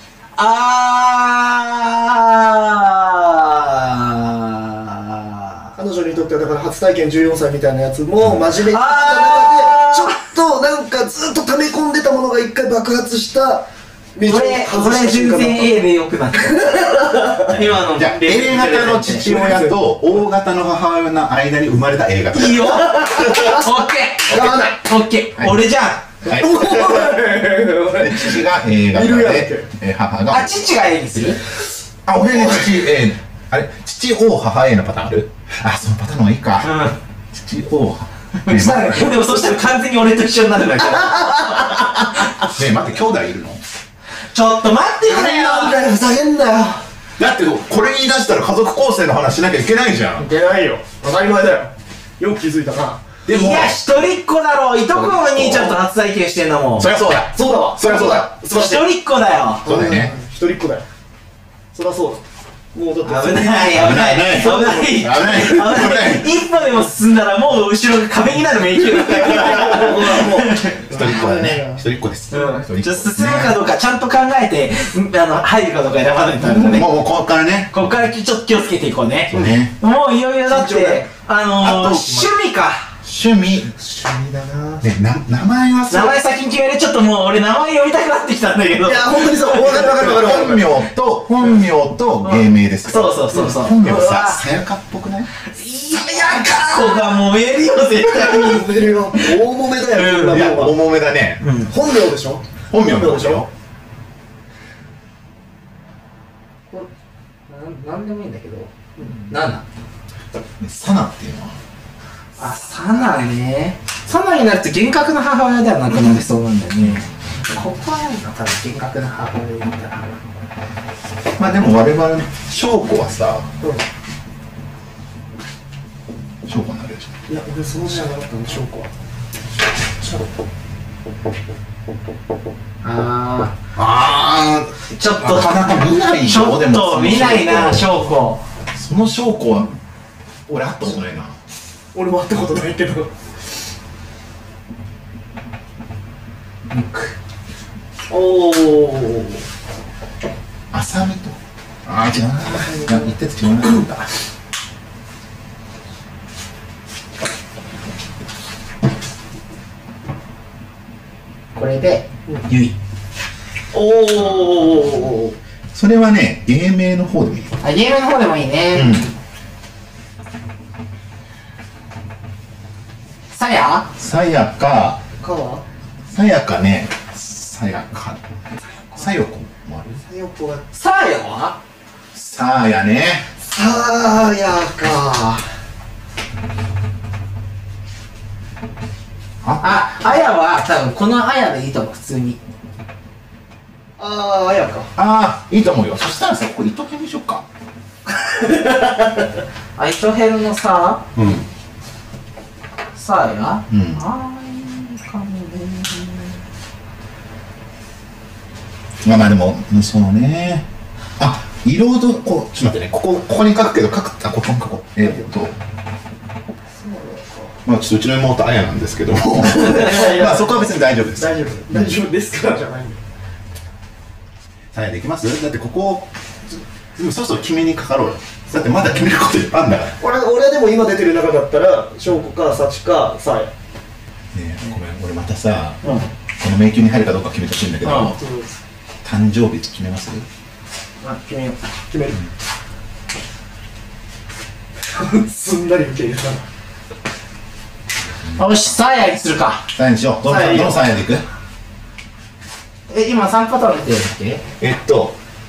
あー彼女にとってはだから初体験14歳みたいなやつも真面目にやあったー中でちょっとなんかずっと溜め込んでたものが一回爆発した道をこれ、こ外しれた瞬全間だった然 A で良くなっ た。今の。じゃあ A 型の父親と O 型の母親の間に生まれた A 型いいよ。オッケやばないー。オッケはー。い俺じゃん。はいおいで父が A 型いるやんでえー母があ、父が A にするあ、俺ね、父 A、あれ、父 O、母 A のパターンあるあ、そのパターンの方がいいか。う父 O、母ねん。え、そしたまら、でもそしたら完全に俺と一緒になるん だけど。ねえ待って、兄弟いるのちょっと待ってくれよ。なんだよふざけんなよだって、これ言い出したら家族構成の話しなきゃいけないじゃん。出ないよ当たり前だよよく気づいたないでいも、や、一人っ子だろ。いとこのお兄ちゃんと初体験してんだもん。そりゃそうだ。そうだわそりゃそうだ。素晴一らしい人っ子だよ。そうだよね。一人っ子だよそりゃそうだもうだって危ない、危ない、危ない。危ない。危危なないい。一歩でも進んだらもう後ろが壁になる迷宮だったよもうもう一人っ子だね。一人っ子です。うん、ちょっと一人っ子進むかどうかちゃんと考えて、うんあの入るかどうか選ばないとダメだねね。もう、もうここからね。ここからちょっと気をつけていこうね。そうね。もういよいよだっ慎重だてよ、あのー、あと趣味か。趣味。趣味だなね、な、名前はそ名う。前先に決める。ちょっともう俺名前呼びたくなってきたんだけどい。や本当にそうわかるわかるわかるわか本る名と、本名と芸名ですよ。そうそうそうそう。本名はうわさ、さやかっぽくないここが燃えるよ、絶対に。出るよ大揉めだよこんいなや、もんは重めだね。本名でしょ本名なんですよ。なんでもいいんだけど。なんだサナっていうのはあ、サナね。サナになると幻覚の母親ではなくなりそうなんだよね。ここはなんか多分幻覚の母親みたいな。まあでも我々翔子はさうん翔子になるでしょいや俺その字じゃなかったの証拠はあああちょっとなかなか見ないよちょっと見ないなでも証拠その証拠は俺あったことないな俺も会ったことないけどおお浅見とああ違うな言ってて違うなうんだこれでゆいおおそれはね芸名の方でもいいよあゲームの方でもいいね、さやさやかかはさやかねさやかさよこもあるさよこがさやはさあやねさやかああやは多分このあやでいいと思う普通にあーあやかああいいと思うよそしたらさこれ糸編にしよっかあ糸編のさうんさや、うんあーいいかもねまあまあでもうんそうねあ色々とこうちょっと待ってねここここに書くけど書くあここに書こうえーっとまあちょっとうちの妹あやなんですけどもまあそこは別に大丈夫です大丈夫大丈夫ですからじゃないんだよさやできますだってここでもそろそろ決めにかかろうよだってまだ決めることいっぱいあるんだからね俺俺でも今出てる中だったら翔子か幸かさやえごめん俺またさうんこの迷宮に入るかどうか決めてほしいんだけどうんそうです誕生日決めますあ決めよう決める すんなり受け入れたなあよしさやにするかさやにしようどのさやいいよどのさやでいくえ今3パターン出てるっえっと